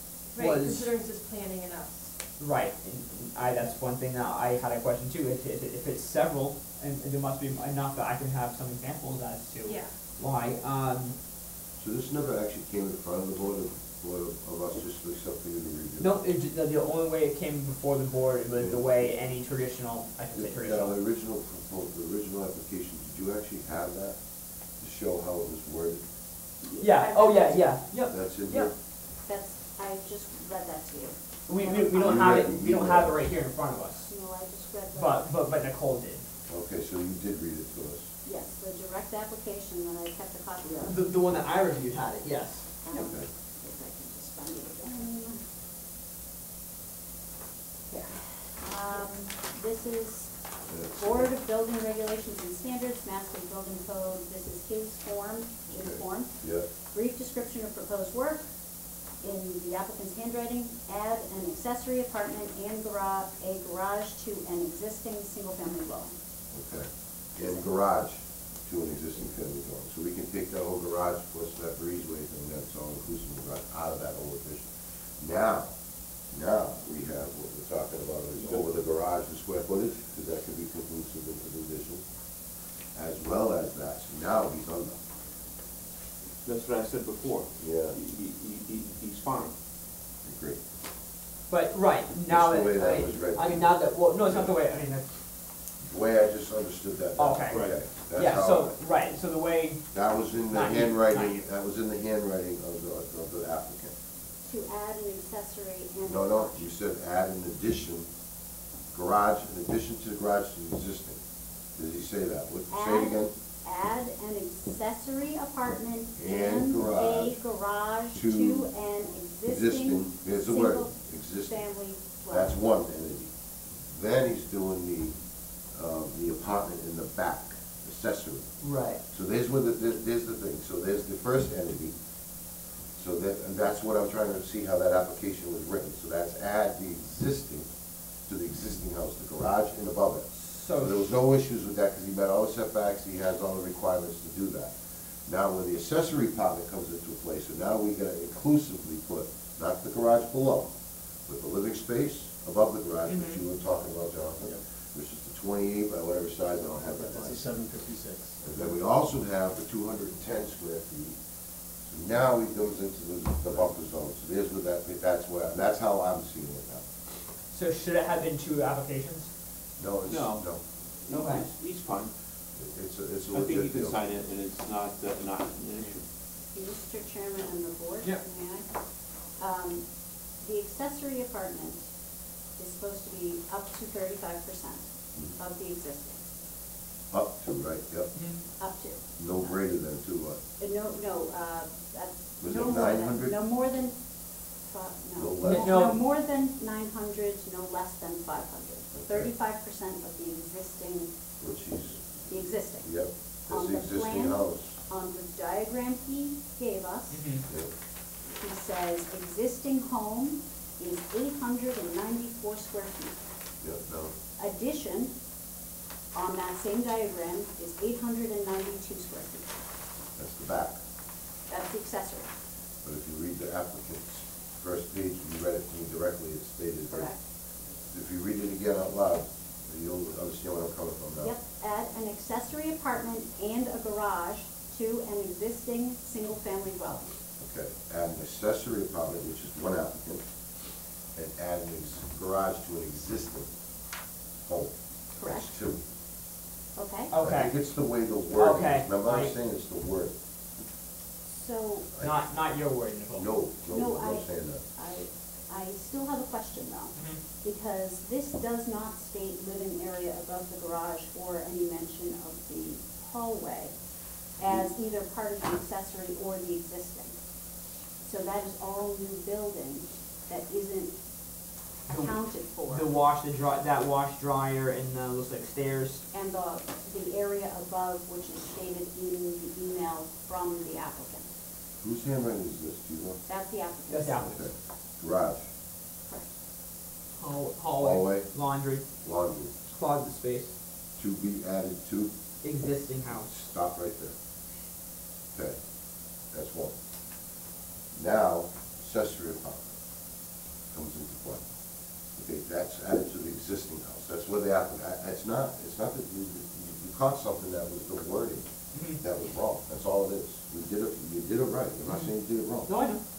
Right, was, considering it's just planning and us. right, and and I, that's one thing that I had a question too, if, if, if it's several, and and there must be enough that I can have some examples as to Yeah. why, um, So this never actually came in front of the board of, board of of us, just for except for you no, it, the, the only way it came before the board was the way any traditional, I should say Now, traditional. the original, propo- the original application, did you actually have that to show how it was worded? Yeah, oh, yeah, yeah, yep, That's in yep. here? That's, I just read that to you. We, we, we don't have it, we don't have it it. right here in front of us, No, I just read that. but, but, but Nicole did. Okay, so you did read it to us. Yes, the direct application that I kept a copy of. The, the one that I reviewed had it, yes. Um, Okay. If I can just find it again. Here. Um, this is Board of Building Regulations and Standards, Master Building Code. This is his form, Jim's Okay. form. Yeah, Brief description of proposed work. In the applicant's handwriting, add an accessory apartment and garage, a garage to an existing single-family dwelling. okay. And garage to an existing family dwelling. So we can take that whole garage plus that breezeway thing, that's all inclusive garage, out of that whole addition. Now, now we have what we're talking about is over the garage, the square footage, because that could be conclusive into the addition, as well as that. So now he's on the, That's what I said before. Yeah. He, he, he, he's fine. great. But, right, now Just that, the way that I, was read. I mean, now that, well, no, it's not the way, I mean, that's, The way I just understood that. now. Okay. Right. That's yeah, how- so, right, so the way, That was in the Not you, not handwriting, you. that was in the handwriting of the, of the applicant. To add an accessory and. No, no, you said add an addition, garage, in addition to the garage to the existing. Did he say that? What, say it Add- again? Add an accessory apartment And and a garage garage to to an existing Existing, here's the word, existing. single-family dwelling. That's one entity. Then he's doing the, uh, the apartment in the back, accessory. right, So there's where the, there- there's the thing, so there's the first entity. So that, and that's what I'm trying to see how that application was written. So that's add the existing to the existing house, the garage and above it. So there was no issues with that because he met all the setbacks, he has all the requirements to do that. Now, when the accessory apartment comes into play, so now we gotta inclusively put, not the garage below, but the living space above the garage, which mm-hmm. you were talking about, Jonathan, which is the twenty-eight by whatever size, I don't have that. That's a seven fifty-six. And then we also have the two hundred and ten square feet. So now he goes into the, the buffer zone, so there's where that, that's where, that's how I'm seeing it now. so should it have been two applications? No, it's, No. no, No, Okay. he's, he's fine. it's, a- it's a I think you legit can deal. sign it and it's not, uh, not an issue. Mr. Chairman and the board, Yep. may I? Um, the accessory apartment is supposed to be up to thirty-five percent of the existing, Up to, right, yep, up to. no greater than two, what? Uh, No, no, uh, that, Was no it more than, 900? no more than, fi- No no. less? No. No more than nine hundred, no less than five hundred. Okay. Thirty-five percent of the existing, Which is, the existing. yep, On that's the the existing plan, house. On the diagram he gave us, Mm-hmm. Yep. he says existing home is eight hundred and ninety-four square feet. Yep, no, Addition, on that same diagram, is eight hundred and ninety-two square feet. that's the back. That's the accessory, But if you read the applicant's first page, you read it to me directly, it stated that. correct? If you read it again out loud, you'll understand where I'm coming from now. Yep, add an accessory apartment and a garage to an existing single-family dwelling. Okay, add an accessory apartment, which is one applicant, and add an ex- garage to an existing home. Correct. That's two. Okay? I Okay, think it's the way the word Okay, is, remember I was right. saying it's the word. So, Not, not your word, Nicole. No, no, No, no I- saying that. I, I still have a question though, Mhm. because this does not state living area above the garage or any mention of the hallway as either part of the accessory or the existing. So that is all new building that isn't The- accounted for. The wash, the dry, that wash dryer and, uh, looks like stairs. And the, the area above, which is stated in the email from the applicant. Whose handwriting is this, do you know? That's the applicant. That's the applicant. Okay. Garage, Correct. Hall- Hallway. Hallway, laundry, laundry, closet space, to be added to, existing house. stop right there. Okay, that's one. Now, accessory apartment comes into play. Okay, that's added to the existing house, that's where the applicant, it's not, it's not that you, you- caught something that was the wording Mhm. that was wrong, that's all it is. You did it, you did it right, I'm not saying you did it wrong. No, I know.